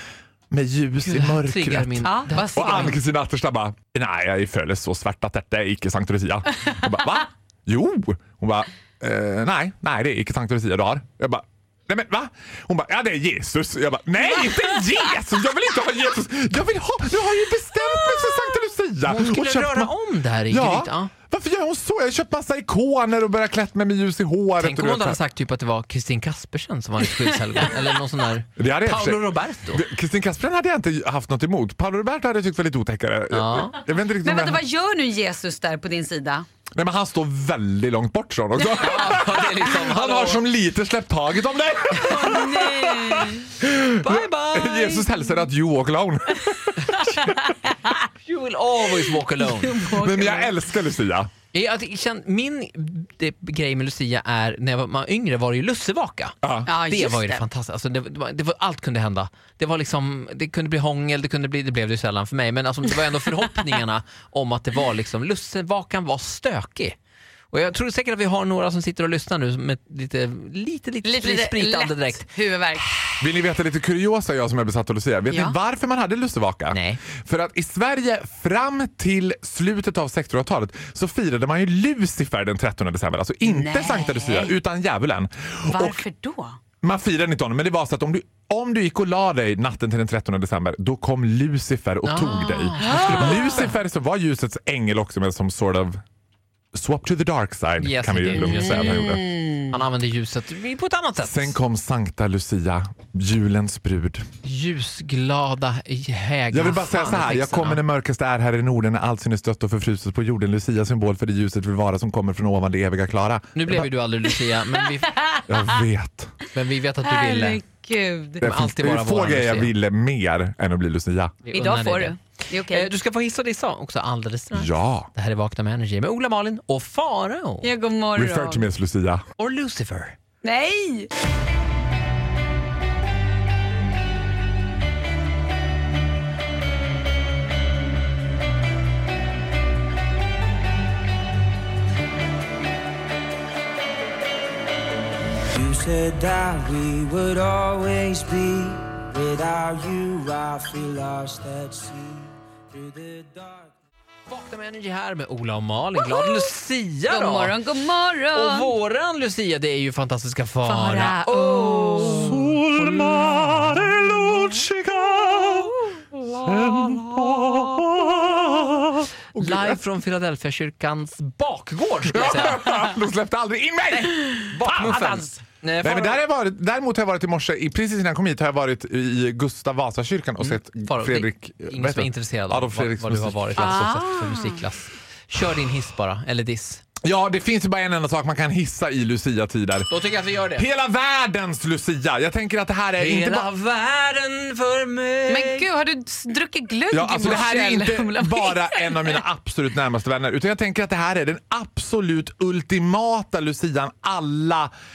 Med ljus Gud, det i här triggar mörkret. min- Ja. det här Och triggar min- Ann-Kristin Atterstad bara, nej jag är föle så svart att detta är icke Sankt Lucia. Jag bara, va? Jo! Hon bara, eh, nej, nej det är icke Sankt Lucia du har. Jag bara, nej men va? Hon bara, ja det är Jesus. Jag bara, nej inte Jesus! Jag vill inte ha Jesus! Jag vill ha, nu har jag ju bestämt mig för Sankt Lucia. Hon skulle köpt röra ma- om det här Ingrid. Ja. Ja. Varför gör hon så? Jag har köpt massa ikoner och börjat klätt mig med ljus i håret. Tänk och om du hon vet så hade här. sagt typ att det var Kristin Kaspersen som var hennes skyddshelgon. Eller någon sån där Det hade jag i och för Paolo sig- Roberto. Det- Kristin Kasperen hade jag inte haft något emot. Paolo Roberto hade jag tyckt var lite otäckare. Ja. Jag vet inte riktigt Men om jag- vänta, vad gör nu Jesus där på din sida? Nej men han står väldigt långt bort från också. Ja, det är liksom, Han hallå. har som lite släppt taget om dig. Bye bye! Jesus hälsar att you walk alone. You will always walk alone. Nej, men jag älskar Lucia. Jag, Eh, jag, känn- min det, grej med Lucia är, när jag var, man var yngre var det ju lussevaka. Ja. Ja, det just var ju det, det. fantastiska. Alltså det, det var, det var, allt kunde hända. Det, var liksom, det kunde bli hångel, det, kunde bli, det blev det ju sällan för mig, men alltså, det var ändå förhoppningarna om att det var liksom, lussevakan var stökig. Och jag tror säkert att vi har några som sitter och lyssnar nu med lite, lite, lite, lite spritande direkt. huvudvärk. Vill ni veta lite kuriosa jag som är besatt av Lucia? Vet Ja. ni varför man hade lussevaka? Nej. För att i Sverige fram till slutet av 1600-talet så firade man ju Lucifer den 13 december. Alltså inte Nej. Sankta Lucia utan djävulen. Och Varför då? Man firade inte honom, men det var så att om du, om du gick och la dig natten till den 13 december, då kom Lucifer och Ah. tog dig. Lucifer som var ljusets ängel också, men som sort of swap to the dark side Yes, Mm. kan vi det- ju lugnt yes, säga att han gjorde. Han använde ljuset på ett annat sätt. Sen kom Sankta Lucia, julens brud. Ljusglada hägrar. Jag vill bara säga så här, jag kommer när mörkaste är här i Norden, när allt synes dött och förfruset på jorden. Lucia symbol för det ljuset vill vara som kommer från ovan det eviga klara. Nu blev ju du aldrig Lucia, men vi, Jag vet. men vi vet att du ville. Herregud. Det kommer finns alltid vara få våran grejer jag Lucia. ville mer än att bli Lucia. Vi unnar Idag dig får det. du. Det är okej. Eh, Du ska få hissa och dissa också alldeles strax. Ja, Det här är Vakna med Energy med Ola Malin och Farao. Ja, god refer to morgon. me as Lucia. Or Lucifer. Nej! You said that we would always be. Without you, I feel lost at sea. Through the dark. Vakna med Energy här med Ola och Malin. Glad Lucia God då! morgon, god Och morgon! våran Lucia det är ju fantastiska Farao. Farao. oh. Live från Philadelphia kyrkans bakgård skulle jag säga. De släppte aldrig in mig! Bakmuffen. attans. Nej, Nej, men Farao- där har jag varit, däremot har jag varit i morse, i- precis innan jag kom hit, har jag varit i Gustav Vasakyrkan och sett Mm. Farao, Fredrik... det är vad ingen heter som är han? intresserad av Adolf vad, Fredriks vad du har musik. varit alltså, för musikklass. Kör din hiss bara, eller diss. Ja, det finns ju bara en enda sak man kan hissa i Lucia-tider. Då tycker jag att vi gör det. Hela världens Lucia! Jag tänker att det här är inte bara... Hela världen för mig. Men gud, har du s- druckit glögg Ja, i alltså det här är morse, eller? inte bara en av mina absolut närmaste vänner utan jag tänker att det här är den absolut ultimata lucian alla